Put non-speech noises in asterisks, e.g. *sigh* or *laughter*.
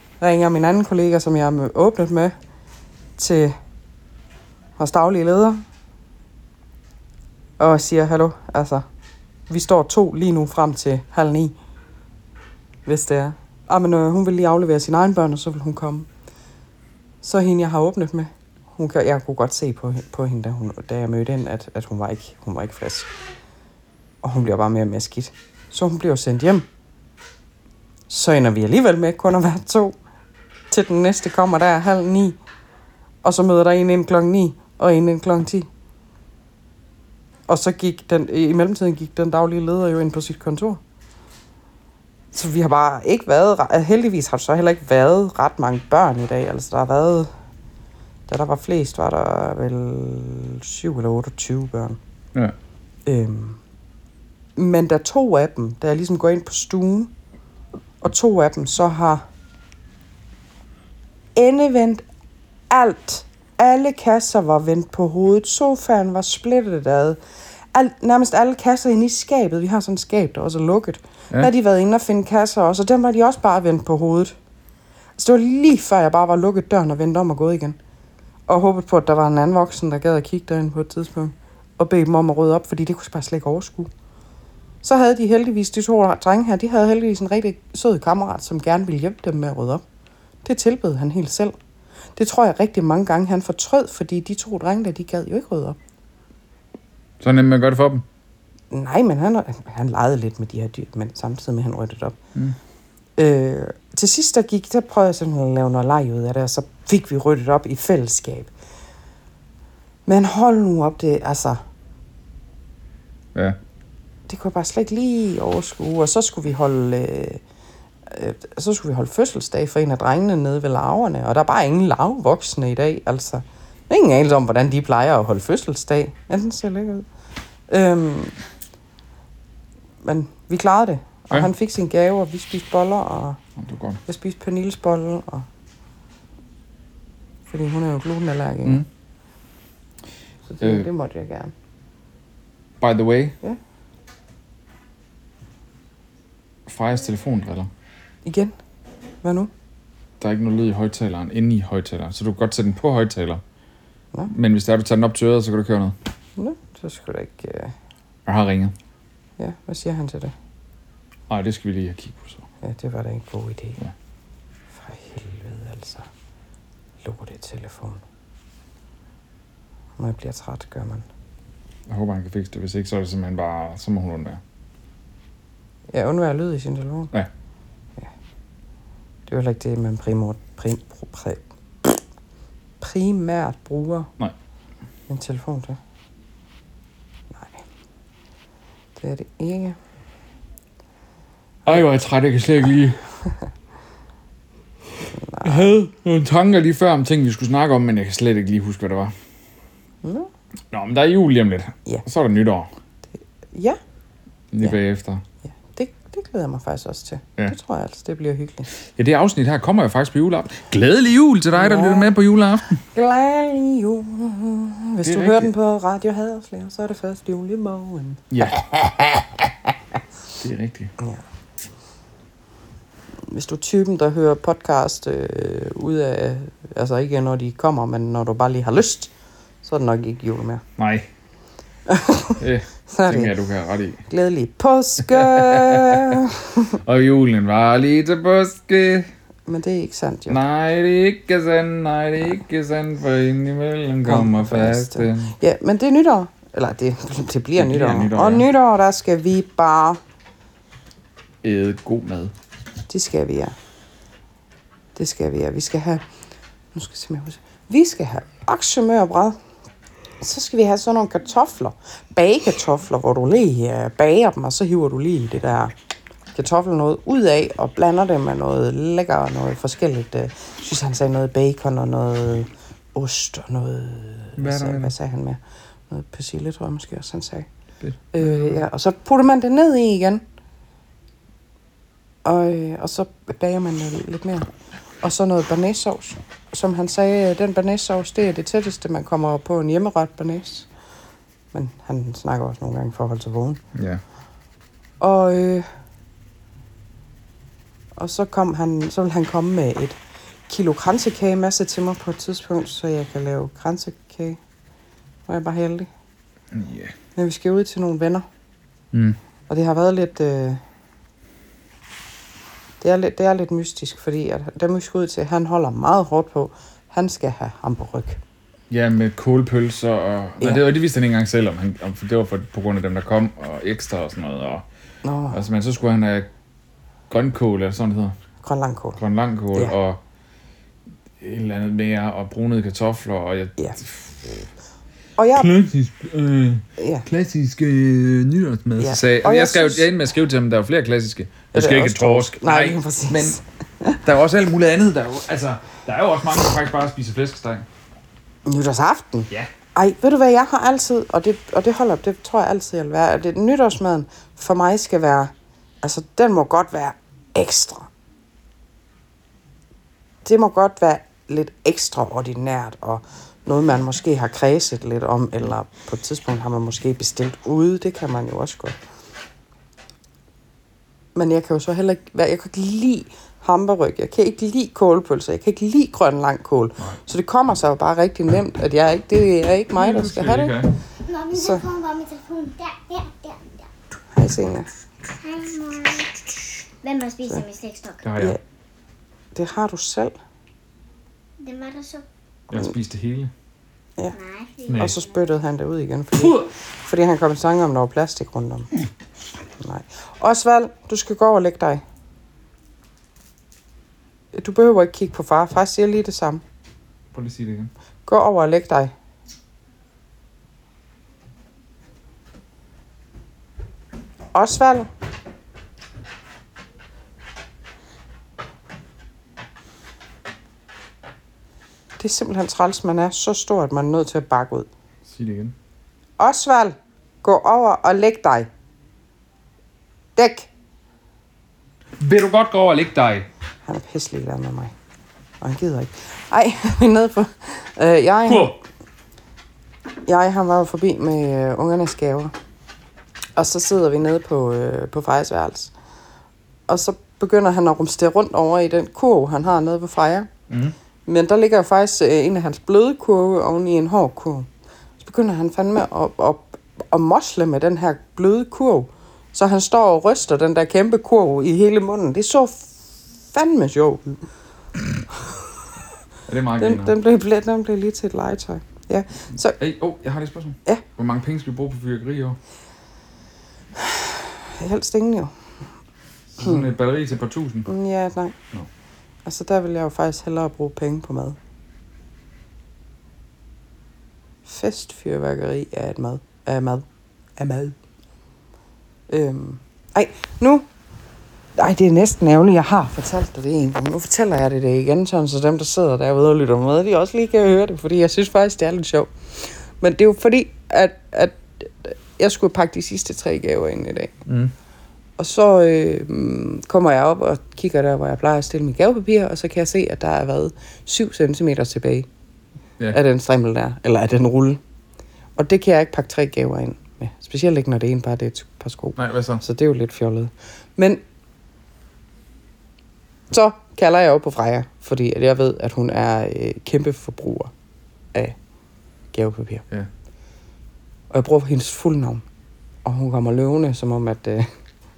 ringer min anden kollega, som jeg har åbnet med, til vores daglige leder. Og siger, hallo, altså, vi står to lige nu frem til halv ni, hvis det er. Ah, men øh, hun vil lige aflevere sine egne børn, og så vil hun komme. Så hende, jeg har åbnet med, hun kan, jeg kunne godt se på, på hende, da, hun, da jeg mødte hende, at, at hun, var ikke, hun var ikke frisk. Og hun bliver bare mere og mere skidt. Så hun bliver sendt hjem. Så ender vi alligevel med kun at være to. Til den næste kommer der er halv ni. Og så møder der en ind klokken ni, og en ind klokken ti. Og så gik den, i mellemtiden gik den daglige leder jo ind på sit kontor. Så vi har bare ikke været, re- altså, heldigvis har der så heller ikke været ret mange børn i dag. Altså der har været, da der var flest, var der vel 7 eller 28 børn. Ja. Øhm. Men der er to af dem, der ligesom går ind på stuen, og to af dem så har endevendt alt. Alle kasser var vendt på hovedet. Sofaen var splittet ad. Alt, nærmest alle kasser inde i skabet. Vi har sådan et skab, der også er lukket. Ja. Ja. Der har de været inde og finde kasser også, og dem var de også bare vendt på hovedet. Så det var lige før, jeg bare var lukket døren og vendt om og gået igen. Og håbet på, at der var en anden voksen, der gad at kigge derinde på et tidspunkt. Og bede dem om at rydde op, fordi det kunne jeg bare slet ikke overskue. Så havde de heldigvis, de to drenge her, de havde heldigvis en rigtig sød kammerat, som gerne ville hjælpe dem med at rydde op. Det tilbød han helt selv. Det tror jeg rigtig mange gange, han fortrød, fordi de to drenge der, de gad jo ikke rydde op. Så nemt man gør det for dem. Nej, men han, han legede lidt med de her dyr, men samtidig med, at han ryddede op. Mm. Øh, til sidst, der gik, der prøvede jeg sådan at lave noget leg ud af det, og så fik vi ryddet op i fællesskab. Men hold nu op, det, altså, Ja. det kunne jeg bare slet ikke lige overskue. Og så skulle vi holde, øh, øh, så skulle vi holde fødselsdag for en af drengene nede ved laverne. Og der er bare ingen lav voksne i dag, altså. Ingen anelse om, hvordan de plejer at holde fødselsdag. Ja, den ser lækker ud. Øhm, men vi klarede det. Og Ja. ja. han fik sin gave, og vi spiste boller, og Åh, Det er godt. jeg spiste Pernilles bolle, og... Fordi hun er jo glutenallergiker. Mm. Mm. Så det, Øh. øh. det måtte jeg gerne. By the way. Ja. Frejas telefon driller. Igen. Hvad nu? Der er ikke noget lyd i højtaleren, inde i højtaleren, så du kan godt sætte den på højtaler. Nå. Men hvis der er, du tager den op til øret, så kan du køre noget. Nå, så skulle der ikke... Øh... Jeg har ringet. Ja, hvad siger han til det? Nej, det skal vi lige have kigget på så. Ja, det var da en god idé. Ja. For helvede altså. Lortet telefon. Når jeg bliver træt, gør man. Jeg håber, han kan fikse det. Hvis ikke, så er det simpelthen bare... Så må hun undvære. Ja, undvær lyd i sin telefon. Ja. ja. Det er jo heller ikke det, man primort, prim, pr, pr, primært bruger Nej. en telefon til. Nej. Det er det ikke. Ej, hvor er jeg træt. Jeg kan slet ikke *laughs* lige... Jeg havde nogle tanker lige før om ting, vi skulle snakke om, men jeg kan slet ikke lige huske, hvad det var. Nå. Nå, men der er jul lige om lidt. Ja. Og så er der nytår Ja, lige Ja. ja. bagefter. ja. Det, det glæder jeg mig faktisk også til. Ja. Det tror jeg altså, det bliver hyggeligt. Ja, det afsnit her kommer jo faktisk på juleaften. Glædelig jul til dig, der Ja. lytter med på juleaften. Glædelig jul. Hvis Det du er hører den rigtigt. på Radio Haderslev, så er det først jul i morgen. Ja. *laughs* Det er rigtigt. Ja. Hvis du er typen, der hører podcast øh, ud af, altså ikke når de kommer, men når du bare lige har lyst, så er det nok ikke jul mere. Nej. Øh, Det Så er tænker jeg, det du kan have ret i. glædelig *laughs* påske. Og julen var lige til påske. men det er ikke sandt, jo. Nej, det er ikke sandt. Nej, det er ikke sandt, for indimellem kommer fast. Ja, men det er nytår. Eller det, det bliver Det bliver nytår. nytår, Og ja. nytår, der skal vi bare... Æde god mad. Det skal vi, ja. Det skal vi, ja. Vi skal have... Nu skal jeg simpelthen huske. Vi skal have oksemørbræd. Så skal vi have sådan nogle kartofler. Bagekartofler, hvor du lige øh, bager dem, og så hiver du lige det der kartoffel noget ud af, og blander det med noget lækker og noget forskelligt. øh, Jeg synes, han sagde noget bacon og noget ost og noget... Hvad er der sagde, med hvad det? sagde han med? Noget persille, tror jeg måske også, han sagde. Det. Øh, ja, og så putter man det ned i igen. Og, øh, og så bager man det lidt mere. Og så noget bernæssovs. Som han sagde, øh, den bernæssovs, det er det tætteste, man kommer på en hjemmeret bernæs. Men han snakker også nogle gange i forhold til vågen. Ja. Og, øh, og så, kom han, så ville han komme med et kilo kransekage masse til mig på et tidspunkt, så jeg kan lave kransekage. Hvor jeg bare heldig. Ja. Men vi skal ud til nogle venner. Mm. Og det har været lidt... Øh, det, er lidt det er lidt mystisk, fordi at dem, vi skal ud til, han holder meget hårdt på. Han skal have ham på ryg. Ja, med kålpølser og... Nej, Ja. det, var, det vidste han ikke engang selv, om, han, om for det var for, på grund af dem, der kom, og ekstra og sådan noget. Og, Nå, altså, men så skulle han have grønkål, eller sådan det hedder. grønlandkål. Grøn langkål, Ja. ja. og et eller andet mere, og brunede kartofler, og jeg... Ja. Og jeg... Klassisk, øh, Ja. klassisk øh, nytårsmad. Ja. Ja. Sagde, Og jeg, jeg jeg, skrev, synes- synes... jeg endte med at skrive til ham, der er jo flere klassiske. Jeg skal det er ikke også torsk. Nej, lige præcis. men der er jo også alt muligt andet. Der er jo, altså, der er jo også mange, der faktisk bare spiser flæskesteg. Nytårsaften. Ja. Ej, ved du hvad, jeg har altid, og det, og det holder op, det tror jeg altid, jeg vil være, at det, nytårsmaden for mig skal være, altså den må godt være ekstra. Det må godt være lidt ekstraordinært, og noget, man måske har kredset lidt om, eller på et tidspunkt har man måske bestilt ude, det kan man jo også godt. Men jeg kan jo så heller ikke, være- jeg kan ikke lide hamburg, jeg kan ikke lide kålpølser, jeg kan ikke lide grøn langkål. Så det kommer sig jo bare rigtig nemt, at jeg ikke, det er ikke mig, der skal have det. Nå, min Så. telefon var min telefon. Der, der, der, der. Hej Signe. Hej, mor. Hvem har spist min slikstok? Det har Ja. jeg. Det har du selv. Den var der så. Jeg har spist det hele. Nej, det Nej. Og så spyttede han det ud igen, fordi, Puh! fordi han kom i tanke om, der var plastik rundt om. Nej. Osvald, du skal gå over og lægge dig. Du behøver ikke kigge på far. Far siger lige det samme. Prøv lige at sige det igen. Gå over og læg dig. Osvald? Det er simpelthen træls, man er så stor, at man er nødt til at bakke ud. Sig det igen. Osvald, gå over og læg dig. Dæk! Vil du godt gå over og lægge dig? Han er pisselig glad med mig. Og han gider ikke. Ej, *laughs* vi er nede på... Øh, jeg... Kur! Jeg han var jo forbi med øh, ungernes gaver. Og så sidder vi nede på, øh, på Frejas værelse. Og så begynder han at rumstere rundt over i den kurv, han har nede på Freja. Mhm. Men der ligger jo faktisk øh, en af hans bløde kurve oven i en hård kurv. Så begynder han fandme at, at, at mosle med den her bløde kurv. Så han står og ryster den der kæmpe kurv i hele munden. Det så fandme sjovt. ud. Er det meget Den, den, blev, ble- den blev lige til et legetøj. Ja. Så Hey, oh, jeg har lige et spørgsmål. Ja. Hvor mange penge skal vi bruge på fyrkeri i år? helst ingen jo. Så Hmm. Sådan et batteri til et par tusind. Mm, Ja, nej. Nå. Altså, der vil jeg jo faktisk hellere bruge penge på mad. Festfyrværkeri er et mad. Er mad. Er mad. Øhm. Ej, nu... Ej, det er næsten ærgerligt, jeg har fortalt dig det en gang. Nu fortæller jeg det, det igen, sådan, så dem, der sidder derude og lytter med, de også lige kan høre det, fordi jeg synes faktisk, det er lidt sjovt. Men det er jo fordi, at, at jeg skulle pakke de sidste tre gaver ind i dag. Mm. Og så øh, mm, kommer jeg op og kigger der, hvor jeg plejer at stille mit gavepapir, og så kan jeg se, at der er været 7 cm tilbage Ja. af den strimmel der, eller af den rulle. Og det kan jeg ikke pakke tre gaver ind med. Specielt ikke, når det ene bare det er et par sko. Nej, hvad så? Så det er jo lidt fjollet. Men så kalder jeg jo på Freja, fordi at jeg ved, at hun er øh, kæmpe forbruger af gavepapir. Ja. Og jeg bruger hendes fulde navn. Og hun kommer løvende, som om at... Øh, *laughs*